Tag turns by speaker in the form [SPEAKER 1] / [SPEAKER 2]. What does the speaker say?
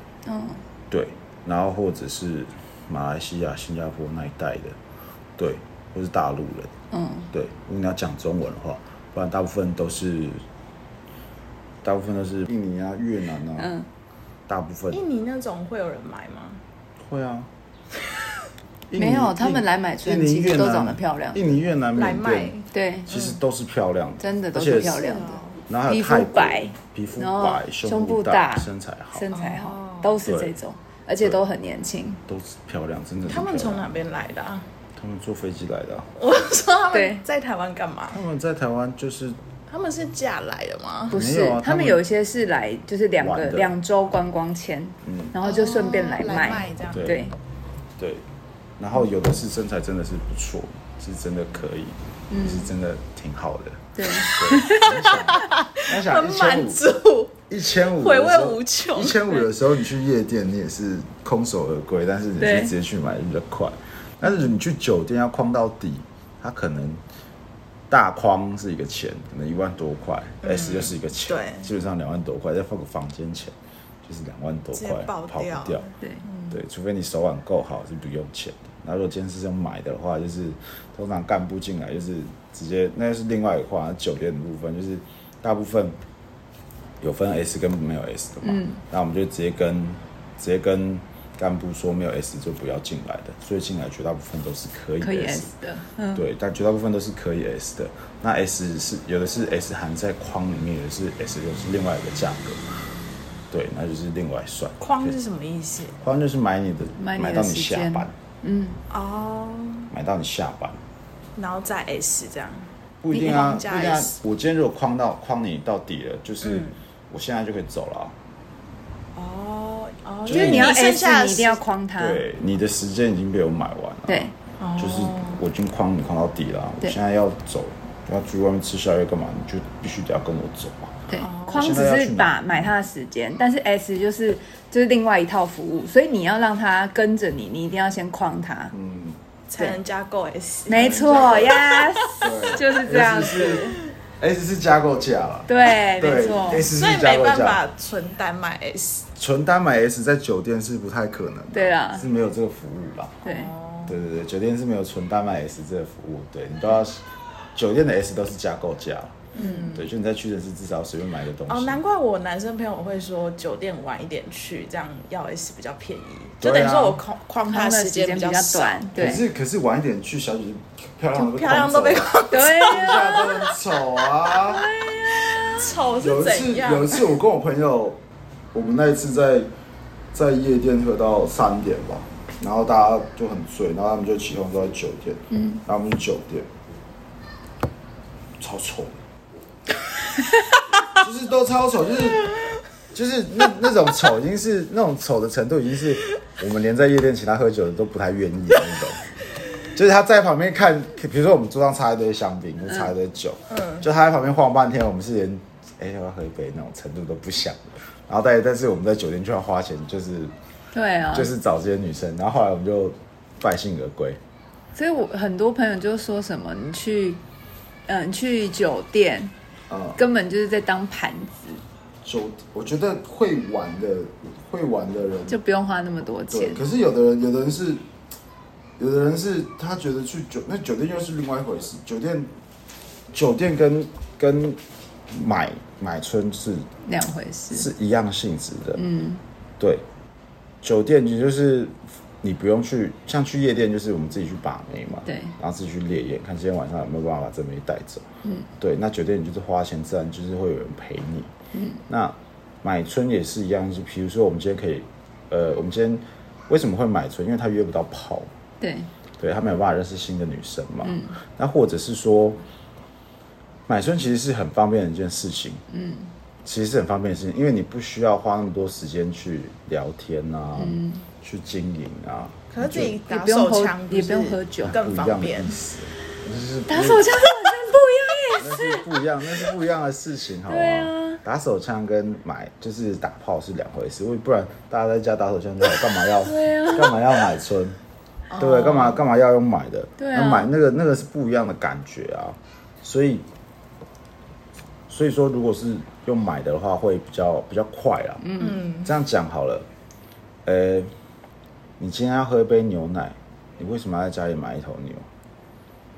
[SPEAKER 1] 哦
[SPEAKER 2] 嗯，
[SPEAKER 3] 对，然后或者是马来西亚、新加坡那一带的，对，或是大陆人。
[SPEAKER 1] 嗯，
[SPEAKER 3] 对，如果你要讲中文的话，不然大部分都是，大部分都是印尼啊、越南啊，
[SPEAKER 1] 嗯，
[SPEAKER 3] 大部分
[SPEAKER 4] 印尼那种会有人买吗？
[SPEAKER 3] 会啊。印尼
[SPEAKER 1] 没有，他
[SPEAKER 3] 印
[SPEAKER 1] 们来买春
[SPEAKER 3] 印尼
[SPEAKER 1] 其实
[SPEAKER 3] 越
[SPEAKER 1] 都
[SPEAKER 3] 南
[SPEAKER 1] 长得漂亮，
[SPEAKER 3] 印尼、越南、
[SPEAKER 4] 来
[SPEAKER 3] 缅
[SPEAKER 4] 卖嗯
[SPEAKER 3] 甸，
[SPEAKER 1] 对，
[SPEAKER 3] 其实都是漂亮的，
[SPEAKER 1] 真的都
[SPEAKER 3] 而
[SPEAKER 1] 是
[SPEAKER 3] 且
[SPEAKER 1] 漂亮的，
[SPEAKER 3] 然后还有
[SPEAKER 1] 皮肤
[SPEAKER 3] 泰国
[SPEAKER 1] 白，
[SPEAKER 3] 皮肤
[SPEAKER 1] 然后
[SPEAKER 3] 白，
[SPEAKER 1] 胸部
[SPEAKER 3] 部
[SPEAKER 1] 大
[SPEAKER 3] 身材好，
[SPEAKER 1] 身材好
[SPEAKER 4] 哦，
[SPEAKER 1] 都是这
[SPEAKER 3] 对
[SPEAKER 1] 种，而且都很年轻。
[SPEAKER 3] 都是漂亮，真的是
[SPEAKER 4] 他
[SPEAKER 3] 漂
[SPEAKER 4] 们
[SPEAKER 3] 亮。
[SPEAKER 4] 从哪边来的啊？
[SPEAKER 3] 他们坐飞机来的啊、
[SPEAKER 4] 我说他
[SPEAKER 1] 对
[SPEAKER 4] 们在台湾干嘛？
[SPEAKER 3] 他们在台湾就是
[SPEAKER 4] 他们是嫁来的吗？
[SPEAKER 1] 不是
[SPEAKER 3] 没有，啊
[SPEAKER 1] 他
[SPEAKER 3] 他
[SPEAKER 1] 们
[SPEAKER 3] 们
[SPEAKER 1] 有一些是来就是两个
[SPEAKER 3] 玩的嗯
[SPEAKER 1] 两周观光签，然后就顺便来
[SPEAKER 4] 哦
[SPEAKER 1] 卖，
[SPEAKER 4] 这样。
[SPEAKER 3] 对
[SPEAKER 1] 对，
[SPEAKER 3] 对，然后有的是身材真的是不错，是真的可以，
[SPEAKER 1] 嗯
[SPEAKER 3] 是真的挺好 的。
[SPEAKER 1] 对，
[SPEAKER 3] 对，你想，
[SPEAKER 4] 很
[SPEAKER 3] 你想
[SPEAKER 4] 满足，
[SPEAKER 3] 一千五，
[SPEAKER 4] 回味无穷
[SPEAKER 3] 一千五有时候你去夜店，你也是空手而归，但是你
[SPEAKER 1] 对
[SPEAKER 3] 是直接去买比较快。但是你去酒店要框到底，它可能大框是一个钱，可能一万多块，S 就是一个
[SPEAKER 4] 嗯
[SPEAKER 3] 钱，
[SPEAKER 4] 对
[SPEAKER 3] 基本上两万多块，再放个房间钱就是两万多
[SPEAKER 4] 直接
[SPEAKER 3] 块，
[SPEAKER 4] 爆
[SPEAKER 3] 跑
[SPEAKER 4] 掉
[SPEAKER 3] 不掉。
[SPEAKER 1] 对，
[SPEAKER 3] 对，除非你手腕够好是不用钱的。然后如果今天是用买的话，就是通常干部进来就是直接，那是另外一个话。酒店的部分就是大部分有分 S 跟没有 S 的嘛，
[SPEAKER 1] 嗯
[SPEAKER 3] 那我们就直接跟直接跟干部说没有 S 就不要进来的，所以进来绝大部分都是可以
[SPEAKER 1] 可以
[SPEAKER 3] S
[SPEAKER 1] S 嗯的，
[SPEAKER 3] 对，但绝大部分都是可以 S 的。那 S 是有的是 S 含在框里面，有的是 S 又是另外一个价格，对，那就是另外算。
[SPEAKER 4] 框是什么意思？
[SPEAKER 3] 框就是买你的，
[SPEAKER 1] 买
[SPEAKER 3] 买
[SPEAKER 1] 你的
[SPEAKER 3] 到你
[SPEAKER 1] 时
[SPEAKER 3] 下
[SPEAKER 1] 间
[SPEAKER 3] 班，
[SPEAKER 4] 哦，
[SPEAKER 3] 买到你下班，
[SPEAKER 4] 然后再 S 这样。
[SPEAKER 3] 不一定啊，
[SPEAKER 4] 你
[SPEAKER 3] 不
[SPEAKER 4] 可以往
[SPEAKER 3] 一定
[SPEAKER 4] 家
[SPEAKER 3] 啊
[SPEAKER 4] 里。
[SPEAKER 3] 我今天如果框到框你到底了，就是我现在就可以走了啊。
[SPEAKER 4] 哦哦，因
[SPEAKER 3] 就是
[SPEAKER 4] 为
[SPEAKER 1] 你要
[SPEAKER 4] 剩下
[SPEAKER 1] S
[SPEAKER 4] 的
[SPEAKER 1] 你一定要框它，
[SPEAKER 3] 对，你的时间已经被我买完了。
[SPEAKER 1] 啊
[SPEAKER 3] 啊
[SPEAKER 1] 对，
[SPEAKER 4] 哦
[SPEAKER 3] 就是我已经框你框到底了啊，我
[SPEAKER 1] 对
[SPEAKER 3] 现在要走，要去外面吃宵夜干嘛？你就必须得要跟我走啊。
[SPEAKER 1] 对
[SPEAKER 4] 哦，
[SPEAKER 1] 框
[SPEAKER 3] 现
[SPEAKER 1] 只
[SPEAKER 3] 在要
[SPEAKER 1] 是
[SPEAKER 3] 去买
[SPEAKER 1] 把买它的时间，但是 S 就是就是另外一套服务，所以你要让它跟着你，你一定要先框它，
[SPEAKER 3] 嗯
[SPEAKER 4] 才能加购 S。
[SPEAKER 1] 没错，yes，
[SPEAKER 3] 对
[SPEAKER 1] 啊就是这样
[SPEAKER 3] S
[SPEAKER 1] 子
[SPEAKER 3] 是，S 是加购价了，
[SPEAKER 1] 对，没
[SPEAKER 3] 对
[SPEAKER 1] 错，
[SPEAKER 3] ，S
[SPEAKER 4] 所以
[SPEAKER 3] 是加
[SPEAKER 4] 没
[SPEAKER 3] 购
[SPEAKER 4] 办
[SPEAKER 3] 价，
[SPEAKER 4] 法纯单买 S。
[SPEAKER 3] 纯单买 S 在酒店是不太可能的，
[SPEAKER 1] 对啦
[SPEAKER 3] 是没有这个服务啦。
[SPEAKER 1] 对，
[SPEAKER 4] 哦
[SPEAKER 3] 对对对，酒店是没有纯单卖 S 这个服务，对你都要酒店的 S 都是架构价，嗯，对，就你在屈臣氏至少随便买个东西，
[SPEAKER 4] 哦，难怪我男生朋友会说酒店晚一点去，这样要 S 比较便宜，就
[SPEAKER 3] 对啊
[SPEAKER 4] 等于说我框框他
[SPEAKER 1] 框的
[SPEAKER 4] 时
[SPEAKER 1] 时间
[SPEAKER 4] 间
[SPEAKER 1] 比
[SPEAKER 4] 比较
[SPEAKER 1] 较
[SPEAKER 4] 少
[SPEAKER 1] 短，，
[SPEAKER 3] 可
[SPEAKER 1] 对，
[SPEAKER 3] 是可是晚一点去，小姐姐漂亮都
[SPEAKER 4] 漂亮都被
[SPEAKER 3] 框
[SPEAKER 4] 框
[SPEAKER 1] 对
[SPEAKER 3] 走
[SPEAKER 1] 啊，
[SPEAKER 3] 了，大家都很丑啊。
[SPEAKER 4] 丑
[SPEAKER 3] 有
[SPEAKER 4] 是
[SPEAKER 3] 一次
[SPEAKER 4] 怎样？
[SPEAKER 3] 有一次我跟我朋友，我们那一次在在夜店喝到三点吧，然后大家就很醉，然后他们就起哄说在酒店，嗯，然后我们去酒店，超丑的，就是都超丑，就是。就是那那种丑已经是那种丑的程度，已经是我们连在夜店请他喝酒的都不太愿意的那种。就是他在旁边看，比如说我们桌上插一堆香槟，
[SPEAKER 1] 嗯
[SPEAKER 3] 或插一堆酒，就他在旁边晃半天，我们是连哎、要不要喝一杯那种程度都不想。然后但但是我们在酒店就要花钱，就是
[SPEAKER 1] 对啊，
[SPEAKER 3] 就是找这些女生，然后后来我们就败兴而归。
[SPEAKER 1] 所以我很多朋友就说什么，你去，嗯、你去酒店
[SPEAKER 3] 嗯，
[SPEAKER 1] 根本就是在当盘子，
[SPEAKER 3] 酒我觉得会玩的会玩的人
[SPEAKER 1] 就不用花那么多
[SPEAKER 3] 对，
[SPEAKER 1] 钱。
[SPEAKER 3] 可是有的人，有的人是，有的人是他觉得去酒，那酒店又是另外一回事。酒店酒店跟跟买买春是
[SPEAKER 1] 两回事。
[SPEAKER 3] 是一样性质的。嗯，对，酒店其实就是你不用去，像去夜店就是我们自己去把妹嘛，
[SPEAKER 1] 对
[SPEAKER 3] 然后自己去猎艳，看今天晚上有没有办法把这妹带走。嗯，对，那酒店你就是花钱，自然就是会有人陪你。嗯，那买春也是一样，就比如说我们今天可以，呃，我们今天为什么会买春？因为他约不到炮。
[SPEAKER 1] 对，
[SPEAKER 3] 对他没有办法认识新的女生嘛。
[SPEAKER 4] 嗯
[SPEAKER 3] 那或者是说，买春其实是很方便的一件事情。嗯，其实是很方便的事情，因为你不需要花那么多时间去聊天啊，
[SPEAKER 4] 嗯
[SPEAKER 3] 去经营啊。
[SPEAKER 4] 可是自己
[SPEAKER 1] 也
[SPEAKER 4] 打
[SPEAKER 1] 不用
[SPEAKER 4] 手
[SPEAKER 1] 喝
[SPEAKER 4] 枪
[SPEAKER 1] 也
[SPEAKER 4] 是
[SPEAKER 1] 不用喝酒
[SPEAKER 4] 更
[SPEAKER 3] 不一样
[SPEAKER 4] 方
[SPEAKER 3] 的
[SPEAKER 4] 便
[SPEAKER 3] 意。思，就是
[SPEAKER 1] 打手枪完
[SPEAKER 3] 那是不一样，那是不一样的事情，好吗？
[SPEAKER 1] 对啊
[SPEAKER 3] 打手枪跟买就是打炮是两回事，为不然大家在家打手枪，干嘛要
[SPEAKER 1] 啊
[SPEAKER 3] 干、嘛要买春？对不对？干嘛干嘛要用买的？
[SPEAKER 1] 哦对啊
[SPEAKER 3] 那买那个那个是不一样的感觉啊，所以所以说，如果是用买的话，会比较比较快啦。嗯，这样讲好了，呃，你今天要喝一杯牛奶，你为什么要在家里买一头牛？